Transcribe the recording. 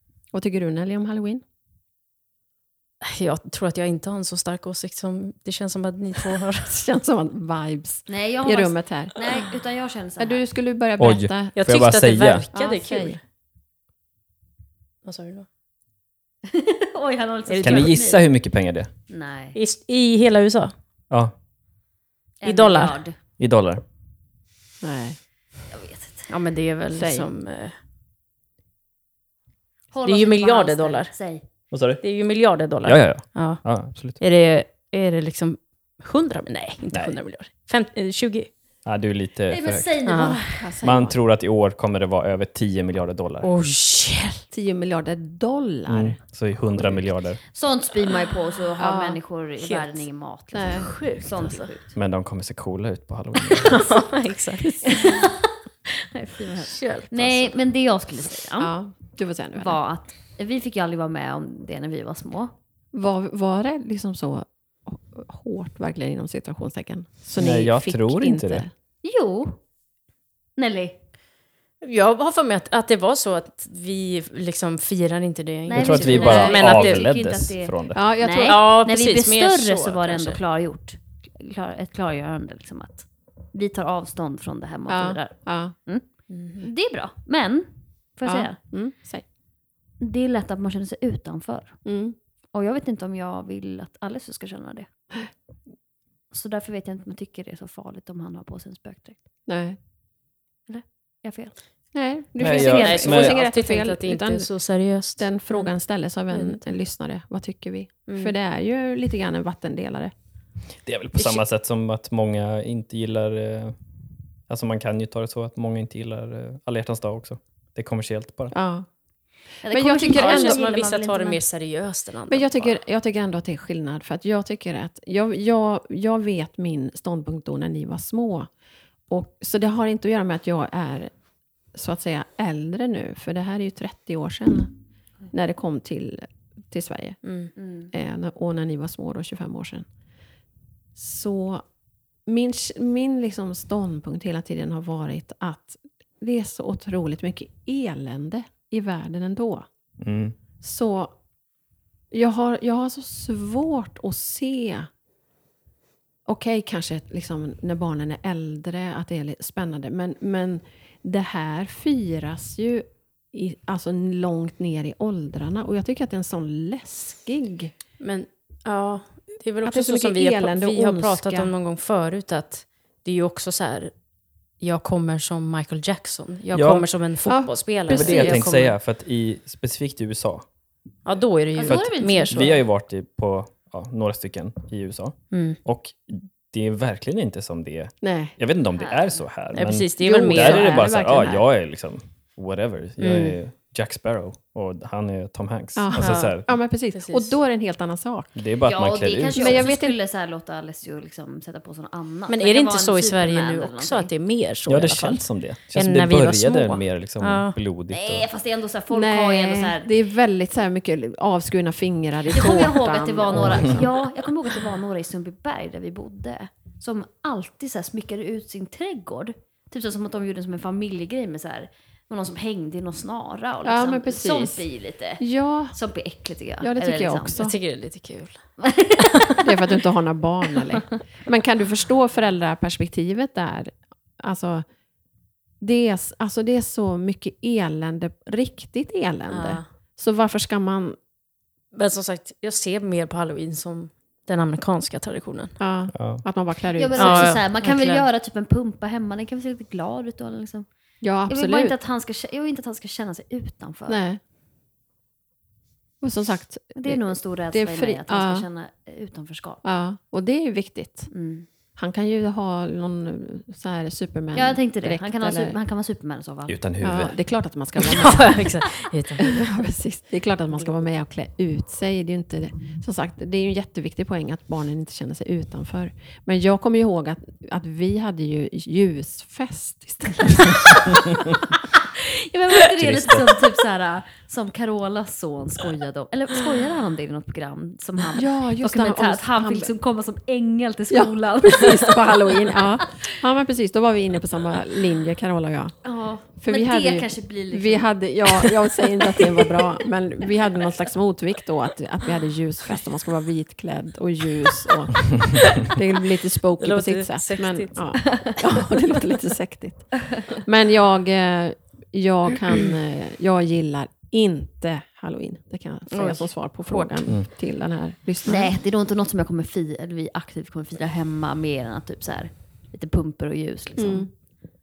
Vad tycker du Nelly om halloween? Jag tror att jag inte har en så stark åsikt som det känns som att ni två har. Det känns som att vibes Nej, jag har i faktiskt- rummet här. Nej, utan jag känner så Ja, här. Du skulle börja Oj. berätta. Jag Får jag tyckte bara att det säga? verkade Ja, säg. kul. Vad sa du då? Oj, han håller sig Är det Kan ni gissa hur mycket pengar det är? Nej. I, I hela USA? Ja, I dollar? miljard. i dollar. Nej. Jag vet inte. Ja, men det är väl Säg. som... eh, Håll Det är oss ju inte på miljarder halster. dollar. Säg. Vad sa du? Det är ju miljarder dollar. Ja, ja, ja. Ja. ja absolut. Är, det, är det liksom 100? Nej, inte Nej. 100 miljarder. Fem, eh, 20? Ja, du är lite Nej, för men hög. säg nu Ja. bara. Ja, säg Man bara. tror att i år kommer det vara över 10 miljarder dollar. Oj, hjälp. 10 miljarder dollar. Mm, så i 100 miljarder. Sånt spyr man ju på så har Ja, människor i helt. världen ingen mat. Nej. Liksom. Sjukt Sånt alltså. är sjukt. Men de kommer se coola ut på halloween. Ja, exakt. Hjälp, Nej, men det jag skulle säga Ja, du får säga nu. Var, var att vi fick ju aldrig vara med om det när vi var små. var, var det liksom så h- hårt verkligen inom situationstecken? Så Nej, ni jag fick tror inte det. Jo. Nelly. Jag har för mig att, att det var så att vi liksom firar inte det. Nej, jag tror att vi Nej, bara men att det- jag tycker inte avleddes att det- från det. Ja, jag Nej, tror, Ja, när precis, vi mer blev större så, Alltså, så, var det ändå kanske. klargjort. Klar, ett klargörande liksom att vi tar avstånd från det här med att ja, firar. ja, Det är bra, men får jag ja. säga? Mm, säg. Det är lätt att man känner sig utanför. Mm. Och jag vet inte om jag vill att Alice ska känna det. Så därför vet jag inte om jag tycker det är så farligt om han har på sig en spökdräkt. Nej. Jag har fel. Nej, det Nej, finns jag- inget, nej, det men- finns inget rätt och alltid tänkt fel. att det inte är Utan så seriöst. den frågan ställs av en, en lyssnare. Vad tycker vi? Mm. För det är ju lite grann en vattendelare. Det är väl på samma sätt som att många inte gillar... eh, Alltså man kan ju ta det så att många inte gillar eh, alla hjärtans dag också. Det är kommersiellt bara. Ja. Ja, det Men jag kommer tycker Ja, tillbaka. det ändå- känns Gillar som att vissa väl tar inte, det men- mer seriöst än andra. Men jag tycker, bara. jag tycker ändå att det är skillnad. För att jag tycker att jag, jag, jag vet min ståndpunkt då när ni var små. Och, så det har inte att göra med att jag är så att säga äldre nu. För det här är ju 30 år sedan när det kom till, till Sverige. Mm. Mm. Eh, när- och när ni var små då, 25 år sedan. Så min, min liksom ståndpunkt hela tiden har varit att det är så otroligt mycket elände i världen ändå. Mm. Så jag har, jag har så svårt att se... Okej, kanske liksom när barnen är äldre, att det är lite spännande. Men, men det här firas ju i, alltså långt ner i åldrarna. Och jag tycker att det är en sån läskig... Men ja, det är väl Att också det är så så som vi mycket har, pra- elände och vi har ondska. pratat om någon gång förut att det är ju också så här, jag kommer som Michael Jackson. Jag Ja. kommer som en fotbollsspelare. Det var det jag tänkte kommer- säga, för att i, specifikt i USA, Ja, då är det ju Ja, då är det väl mer så. så. vi har ju varit i, på ja, några stycken i USA, Mm. och det är verkligen inte som det är. Nej. Jag vet inte om det Här. är så här, Nej, men precis. Det är väl Jo, mer Mm. där är det är bara det så här, ja, verkligen jag är liksom whatever. Jag Mm. är Jack Sparrow och han är Tom Hanks. Ja. Alltså, så här, Ja, men precis. Precis. Och då är det en helt annan sak. det är bara att ja, man och det klär ut kanske sig. Men men jag jag vet skulle så här låta Alessio liksom sätta på sig något annat. Men Det är kan det inte vara så en i Sverige Superman nu eller också, att det är mer så Ja, i alla det fall? känns som det. Det känns Än som det när vi var började små. mer liksom Ja. blodigt. Nej, Och, fast det är ändå så här, folk har ju ändå så här... det är väldigt så här mycket avskurna fingrar i Jag kommer ihåg tårtan att det var och- några, ja, jag kommer ihåg att det var några i Sundbyberg där vi bodde. Som alltid så här smyckade ut sin trädgård. Typ så som att de gjorde som en familjegrej med så här, med någon som hängde i någon snara. Och Ja, liksom, men precis. Sånt blir lite, Ja, sånt blir äckligt tycker jag. ja, det Eller tycker jag liksom- också. Jag tycker det är lite kul. Det är för att du inte har några barn eller? Men kan du förstå föräldraperspektivet där? Alltså, det är, s- alltså det är så mycket elände, riktigt elände. Ja. Så varför ska man... Men som sagt, jag ser mer på halloween som den amerikanska traditionen. Ja, ja. att man bara klär ut Ja, men sig. Ja, också ja, så här, man kan väl verkligen. göra typ en pumpa hemma, den kan väl se lite glad ut då. eller Liksom. Ja, Jag vill bara absolut. inte att han ska, kä- jag vill inte att han ska känna sig utanför. Nej. Och som sagt, Det är nog en stor rädsla det är i fri- mig, att han ja. ska känna utanförskap. ja, och det är ju viktigt. Mm. Han kan ju ha någon eh, så här superman Ja, jag tänkte det. Han kan, ha, direkt, super- han kan vara Superman och så va? Utan huvud. Ja, det är klart att man ska vara med. ja, exakt. Utan- Ja, precis. Det är klart att man ska vara med och klä ut sig. Det är ju inte, som sagt, det är ju en jätteviktig poäng att barnen inte känner sig utanför. Men jag kommer ju ihåg att, att vi hade ju ljusfest istället. Ja, men var inte det lite Turister. som, typ så här, som Carolas son skojade om? Eller skojade han om det i något program? Som han, Ja, dokumentär, att han fick liksom komma som ängel till skolan. Ja. Precis, på halloween. Ja. ja, men precis. Då var vi inne på samma linje, Carola och jag. För vi men det hade ju- kanske blir lite... Vi hade, ja, jag säger inte att det var bra, men vi hade någon slags motvikt då, att, att vi hade ljusfest och man skulle vara vitklädd och ljus. Och, det är lite spooky Det på låter sitt sätt. Men, sektigt. ja, ja, det låter lite sektigt. Men jag, eh, jag, kan, eh, jag gillar inte halloween. Det kan jag säga Oj. som svar på frågan till den här lyssnaren. Nej, det är nog inte något som jag kommer fira, eller vi aktivt kommer fira hemma mer än att typ så här, lite pumper och ljus. Liksom. Mm.